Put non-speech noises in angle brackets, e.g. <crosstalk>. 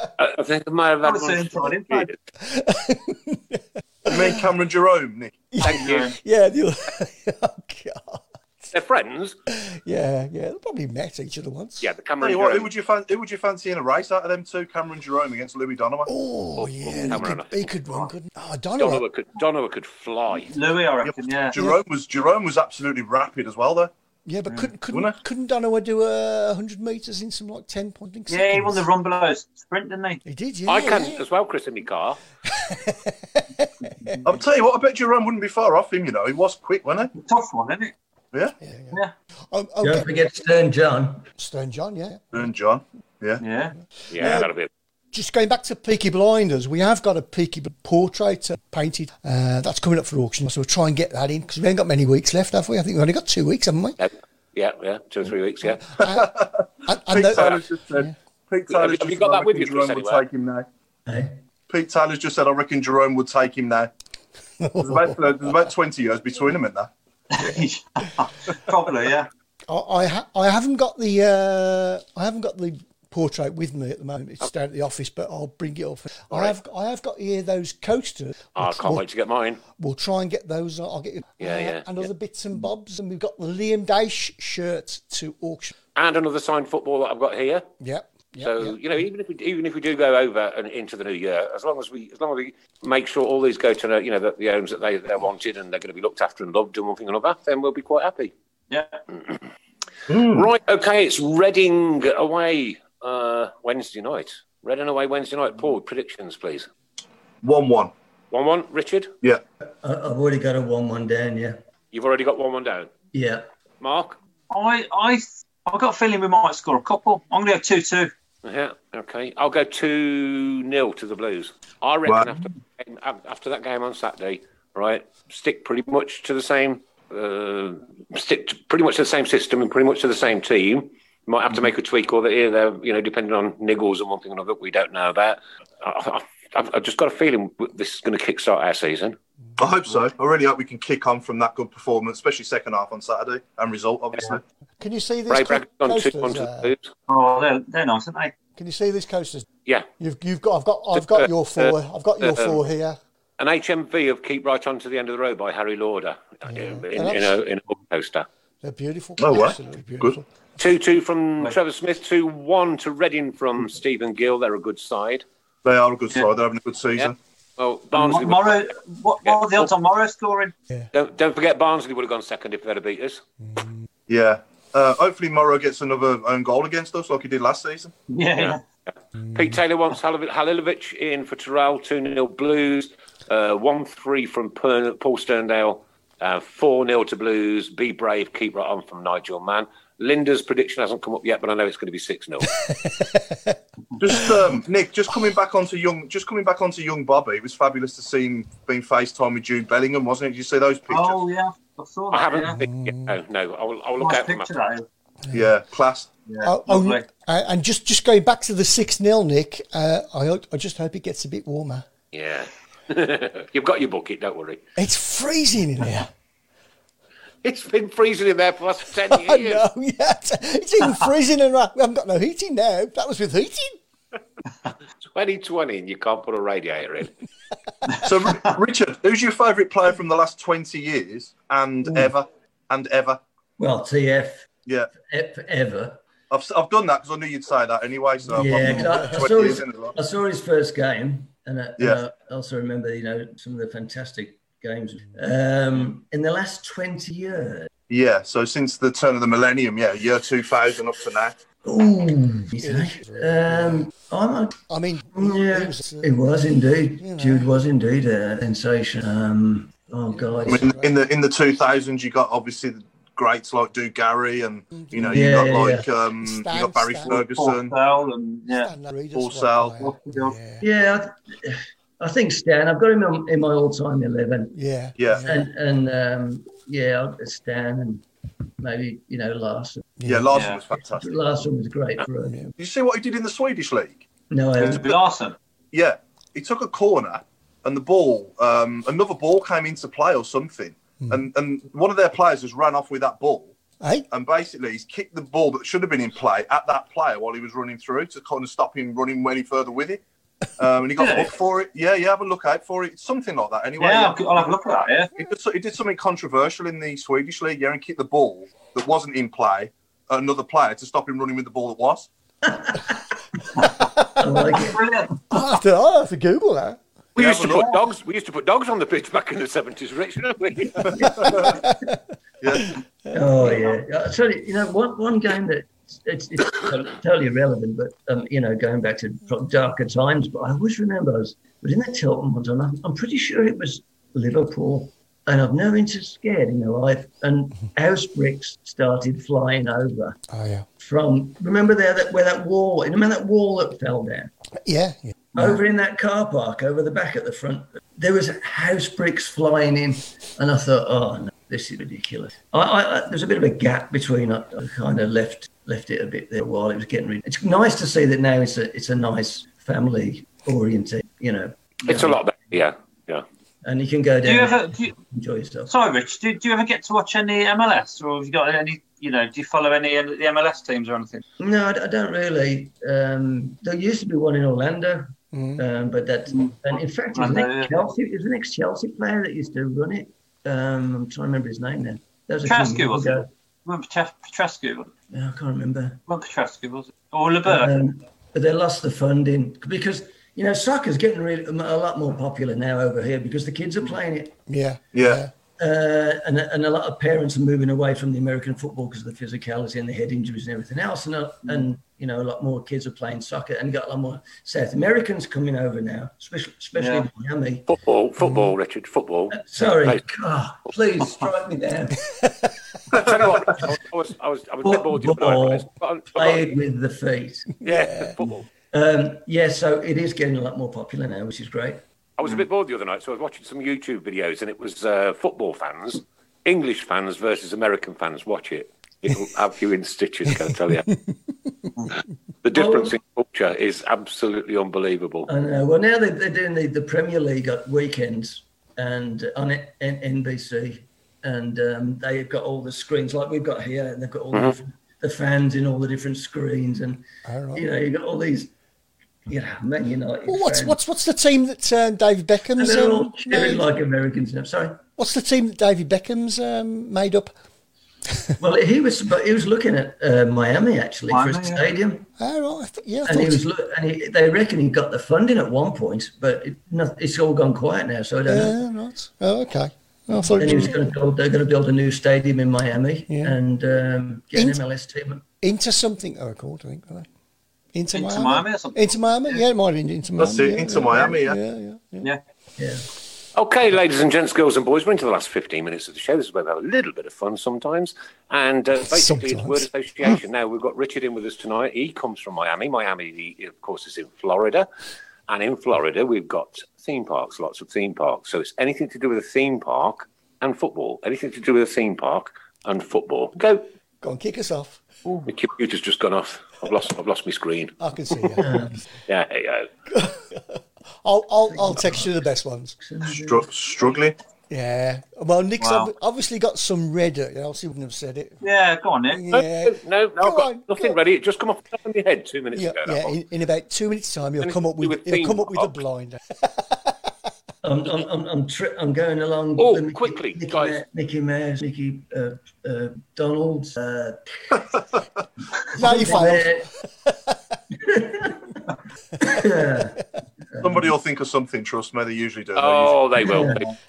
I think I might have I had was one. saying Todd, in fact. You mean Cameron Jerome, Nick? Thank you. yeah, the other, oh god. They're friends. Yeah, yeah. They probably met each other once. Yeah, the Tell Cameron. you what, who Jerome. would you fan, who would you fancy in a race out of them two, Cameron Jerome against Louis Donovan? Oh yeah, he Cameron, could, I he could run, couldn't? he? Oh, Donovan. Donovan could Donovan could fly. Louis, I reckon, yeah. Jerome was Jerome was absolutely rapid as well though. Yeah, but couldn't Wouldn't couldn't, couldn't Donovan do uh, hundred meters in some like ten point? Seconds? Yeah, he won the Rumbelow sprint, didn't he? He did. Yeah. I can as well, Chris, in my car. I'll tell you what, I bet Jerome wouldn't be far off him, you know. He was quick, wasn't Tough one, isn't it? he? Yeah. Yeah. Oh, Don't okay. forget Stern John. Stern John. Yeah. And John. Yeah. Yeah. <laughs> Yeah, that'll be. Just going back to Peaky Blinders, we have got a Peaky Bl- portrait uh, painted. Uh, that's coming up for auction, so we'll try and get that in because we haven't got many weeks left, have we? I think we've only got two weeks, haven't we? Yeah, yeah, yeah, two or <laughs> three weeks. Yeah, And, Pete and the- Taylor's just said Pete Taylor's Have you- have just you said, got I that with reckon you, Jerome Chris, would anyway? take him now. Eh? Pete Taylor's just said I reckon Jerome would take him now. There's about, there's about twenty years between them in there. Probably, yeah. I, I, ha- I haven't got the uh, I haven't got the portrait with me at the moment. It's down at the office, but I'll bring it up. I have I have got here those coasters. Oh, I can't we'll, wait to get mine. we'll try and get those. I'll get you. Yeah, yeah, And yeah. other bits and bobs, and we've got the Liam Dash shirt to auction. And another signed football that I've got here. Yep. yep, So yep. you know, even if we even if we do go over and into the new year, as long as we as long as we make sure all these go to you know the, the homes that they they're wanted and they're going to be looked after and loved and one thing and another, then we'll be quite happy. Yeah. Right, okay, it's Reading away uh, Wednesday night. Reading away Wednesday night. Paul, predictions, please. One one. One one, Richard. Yeah. I, I've already got a 1 1 down, yeah. You've already got one one down. Yeah. Mark. I, I, I've got a feeling we might score a couple. I'm going to go 2 2. Yeah, okay. I'll go 2 0 to the Blues. I reckon Right. after, af- after that game on Saturday, right, stick pretty much to the same, uh, stick to pretty much to the same system and pretty much to the same team. Might have to make a tweak or here, there, you know, depending on niggles and one thing or another. We don't know that. I, I, I've, I've just got a feeling this is going to kickstart our season. I hope so. I really hope we can kick on from that good performance, especially second half on Saturday and result, obviously. Can you see these Ray co- Bragg on 2 coasters? 1 to the uh, Blues. Oh, they're, they're nice, aren't they? can you see these coasters? Yeah. You've you've got I've got I've uh, got your four. I've got your um, four here. An HMV of Keep Right On to the End of the Road by Harry Lauder uh, in, in, a, in a poster. They're beautiful. Oh, wow. Absolutely beautiful. 2 2 from Trevor Smith, 2 1 to Reading from Stephen Gill. They're a good side. They are a good side. They're having a good season. Well, Barnsley. would- Morrow, what, what are the odds on Morrow scoring? don't, don't forget, Barnsley would have gone second if they'd have beat us. Yeah. Uh, hopefully, Morrow gets another own goal against us like he did last season. Yeah, yeah. Pete Taylor wants Halil- Halilovic in for Terrell, 2 0 Blues, 1 3 from Pern- Paul Sterndale, 4 0 to Blues. Be brave, keep right on from Nigel Mann. Linda's prediction hasn't come up yet, but I know it's going to be 6 0. Just um, Nick, just coming back onto young, just coming back onto young Bobby. It was fabulous to see him being FaceTime with Jude Bellingham, wasn't it? Did you see those pictures? Oh, yeah. I saw that. I haven't. <laughs> yeah. Seen it. No, no. I'll, I'll look Nice out for picture, them. that is. yeah, class. Oh, oh, lovely. uh, and just, just going back to the 6 0, Nick, uh, I, hope- I just hope it gets a bit warmer. <laughs> Yeah. <laughs> You've got your bucket, don't worry. It's freezing in here. <laughs> It's been freezing in there for the last 10 years. <laughs> I know, yeah. It's, it's even freezing in here. We haven't got no heating now. That was with heating. 2020 and you can't put a <laughs> radiator in. So, R- Richard, who's your favourite player from the last twenty years and ever and ever? Well, TF Yeah, ep- ever. I've, s- I've done that because I knew you'd say that anyway. So I've- Yeah, I've 'cause done I, I 20 saw years his, in as well. I saw his first game, and I, Yeah. and I also remember, you know, some of the fantastic games. Um, in the last 20 years, Yeah, so since the turn of the millennium, yeah, year two thousand up to now. ooh, you say, um, I'm I mean, a, yeah, it was, uh, it was indeed. Jude was indeed a sensation. Um, oh, I God. mean, in the in the two thousands, you got obviously the greats like Duke Gary, and you know you Yeah, got yeah, like um, you Stan, got Barry Stan. Ferguson. Paul and, yeah. Stan Reed as Paul well, Sal. player. Yeah. Yeah, I, I think Stan. I've got him on, in my all-time eleven, Yeah. Yeah. and and um, yeah, I'll get Stan and maybe you know Larson. Yeah, Larson Yeah. was fantastic. Larson was great for us. You see what he did in the Swedish league? No, <laughs> I It'd be Larson. Yeah, he took a corner, and the ball, um, another ball came into play or something, and and one of their players just ran off with that ball, And basically, he's kicked the ball that should have been in play at that player while he was running through to kind of stop him running any further with it. Um, and he got Really? booked for it. Yeah, yeah, have a look out for it. It's something like that anyway. Yeah, I'll g- I'll have a look at that, yeah. He did, so- he did something controversial in the Swedish league, yeah, and kicked the ball that wasn't in play at another player to stop him running with the ball that was. I have to, I have to Google that. We Yeah, used to but look- put dogs. We used to put dogs on the pitch back in the seventies, Rich. Didn't <laughs> we? Oh yeah. Uh, So you know, one one game that it's, it's totally irrelevant, but um, you know, going back to sort of darker times. But I always remember I was, I was in the Tilton one time. I'm, I'm pretty sure it was Liverpool, and I've never been so scared in my life. And house bricks started flying over Oh yeah, from. Remember there that where that wall? Remember that wall that fell down? yeah, yeah. Over in that car park, over the back at the front, there was house bricks flying in, and I thought, oh no, this is ridiculous. I, I, I there's a bit of a gap between. I, I kind of left left it a bit there while it was getting. Rid- it's nice to see that now it's a it's a nice family oriented, you know, It's a lot better. Yeah, yeah. and you can go Do you down, ever? and Do you, enjoy yourself. sorry, Rich. Do, do you ever get to watch any MLS, or have you got any? You know, do you follow any of the MLS teams or anything? No, I, d- I don't really. Um, there used to be one in Orlando, um, but that. And in fact, it was, an Orlando, yeah. ex-Chelsea, it was an ex-Chelsea player that used to run it. Um, I'm trying to remember his name now. That was a few Petrescu, years wasn't ago. Remember Petres- Petrescu? wasn't it? Yeah, I can't remember. Remember Petrescu? Was it? Or Lebert? Um, but they lost the funding because you know soccer's getting really, a lot more popular now over here because the kids are playing it, Yeah. Yeah. uh, and and a lot of parents are moving away from the American football because of the physicality and the head injuries and everything else, and a, and you know a lot more kids are playing soccer and you got a lot more South Americans coming over now, especially especially Yeah. Miami. Football, Mm. football, Richard. Football. Sorry, Hey, God, please strike me down. tell you what, I was, I was, I was, I was a bit bored. the other night, but it's- but I'm- I've got- Played with the feet. Yeah, football. Um, yeah, so it is getting a lot more popular now, which is great. I was a bit bored the other night, so I was watching some YouTube videos, and it was uh, football fans, English fans versus American fans. Watch it; it'll have you in stitches. Can I tell you? the difference in culture is absolutely unbelievable. I know. uh, Well, now they, they're doing the, the Premier League at weekends and uh, on N- NBC, and um, they've got all the screens like we've got here, and they've got all Mm-hmm. the, different- the fans in all the different screens, and right. you know you've got all these, you know, Man United. Well, what's fans, what's what's the team that um, David and Beckham's? they're all Um, cheering made? like Americans. I'm sorry. What's the team that David Beckham's um, made up? Well, he was but he was looking at uh, Miami actually for a Miami, yeah. stadium. Oh, right. I th- yeah, I And he thought- was look, and he, they reckon he got the funding at one point, but it, no, it's all gone quiet now. So I don't know. Yeah, right. Oh, okay. I thought it And he was was <laughs> going to build, they're going to build a new stadium in Miami Yeah. and um, get an Int- MLS team. into something. Oh, called, I think. Right? Into, Into Miami. Miami or something? Into Miami. Yeah, it might have been into Miami. That's it, yeah, Inter Miami, yeah. yeah, yeah. yeah. Yeah. Yeah. Okay, ladies and gents, girls and boys, we're into the last 15 minutes of the show. This is where we have a little bit of fun sometimes. And uh, basically, it's Sometimes. word association. now, we've got Richard in with us tonight. He comes from Miami. Miami, he, of course, is in Florida. And in Florida, we've got theme parks, lots of theme parks. So it's anything to do with a theme park and football. Anything to do with a theme park and football. Go. Go on, kick us off. My computer's just gone off. I've lost, I've lost my screen. I can see <laughs> you. Yeah, hey, oh. I'll, I'll, I'll text you the best ones. Stru- struggling. Yeah. Well, Nick's Wow. ob- obviously got some red. You know, else he wouldn't have said it. Yeah, go on, Nick. Yeah. No, no, I've Go got on, nothing go- ready. It just come off the top of my head two minutes Yeah, ago. that yeah. one. In, in about two minutes' time, he'll Anything come up to do with, with he'll theme come up with a park. blinder. I'm, I'm, I'm, I'm, tri- I'm going along. Oh, the Mickey- quickly, Mickey guys. Ma- Mickey Mouse, Mickey uh, uh, Donald's. <laughs> Uh, no, you failed. Somebody will think of something, trust me, they usually do. They Oh, they will. They